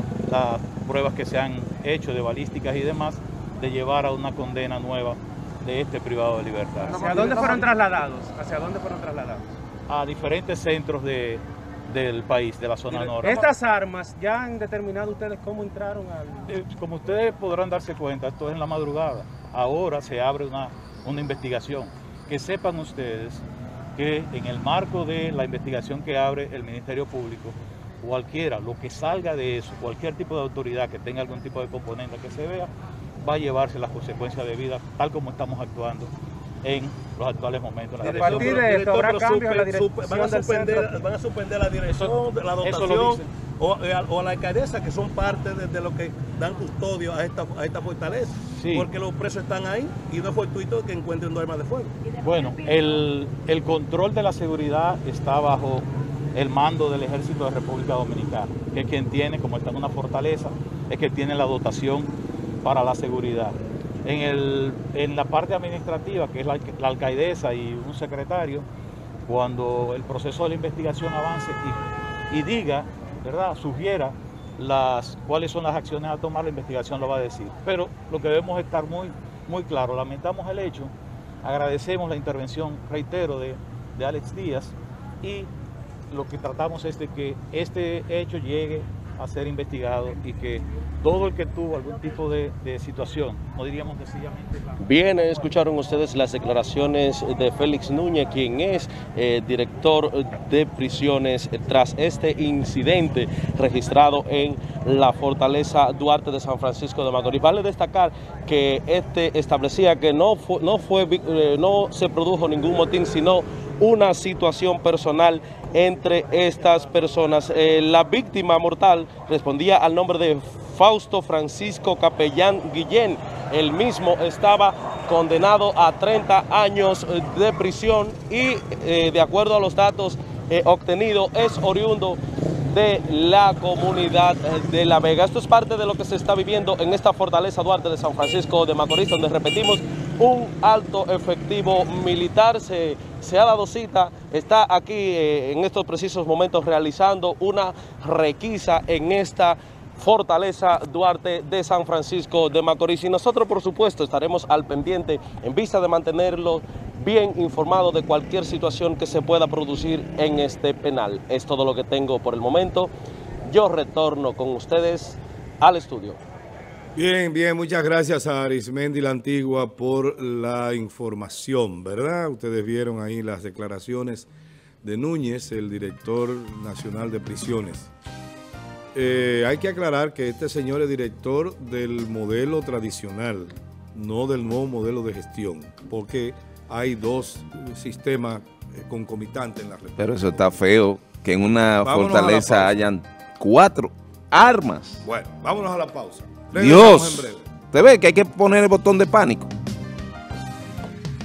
las pruebas que se han hecho de balísticas y demás, de llevar a una condena nueva de este privado de libertad. ¿Hacia dónde fueron trasladados? ¿Hacia dónde fueron trasladados? A diferentes centros de, del país, de la zona norte. Estas armas, ¿ya han determinado ustedes cómo entraron al...? Eh, como ustedes podrán darse cuenta, esto es en la madrugada. Ahora se abre una, una investigación. Que sepan ustedes que en el marco de la investigación que abre el Ministerio Público, cualquiera, lo que salga de eso, cualquier tipo de autoridad que tenga algún tipo de componente que se vea, va a llevarse las consecuencias de vida tal como estamos actuando en los actuales momentos. A partir de esto habrá cambios en la dirección van a, suspender, van a suspender la dirección, la dotación o, eh, o, a la alcaldesa que son parte de, lo que dan custodio a esta, a esta fortaleza. Porque los presos están ahí y no es fortuito que encuentren dos armas de fuego. Bueno, el, el control de la seguridad está bajo el mando del Ejército de República Dominicana, que es quien tiene, como está en una fortaleza, es que tiene la dotación para la seguridad. En, el, en la parte administrativa, que es la, alcaidesa y un secretario, cuando el proceso de la investigación avance y, diga, ¿verdad?, sugiera las, cuáles son las acciones a tomar, la investigación lo va a decir. Pero lo que debemos estar muy, muy claro, lamentamos el hecho, agradecemos la intervención, reitero, de, de Alex Díaz y lo que tratamos es de que este hecho llegue a ser investigado y que todo el que tuvo algún tipo de, situación, no diríamos sencillamente... Bien, escucharon ustedes las declaraciones de Félix Núñez, quien es eh, director de prisiones tras este incidente registrado en la Fortaleza Duarte de San Francisco de Macorís. Vale destacar que este establecía que no, fue, no, fue, eh, no se produjo ningún motín, sino una situación personal entre estas personas. Eh, la víctima mortal respondía al nombre de Fausto Francisco Capellán Guillén. El mismo estaba condenado a 30 años de prisión y eh, de acuerdo a los datos eh, obtenidos es oriundo de la comunidad de La Vega. Esto es parte de lo que se está viviendo en esta fortaleza Duarte de San Francisco de Macorís, donde repetimos, un alto efectivo militar. Se, se ha dado cita, está aquí eh, en estos precisos momentos realizando una requisa en esta Fortaleza Duarte de San Francisco de Macorís. Y nosotros, por supuesto, estaremos al pendiente en vista de mantenerlo bien informado de cualquier situación que se pueda producir en este penal. Es todo lo que tengo por el momento. Yo retorno con ustedes al estudio. Bien, bien, muchas gracias a Arismendi la Antigua por la información, ¿verdad? Ustedes vieron ahí las declaraciones de Núñez, el director nacional de prisiones. Eh, hay que aclarar que este señor es director del modelo tradicional, no del nuevo modelo de gestión, porque hay dos sistemas eh, concomitantes en la República. Pero eso está feo, que en una fortaleza hayan cuatro armas. Bueno, vámonos a la pausa. Dios, te ve que hay que poner el botón de pánico.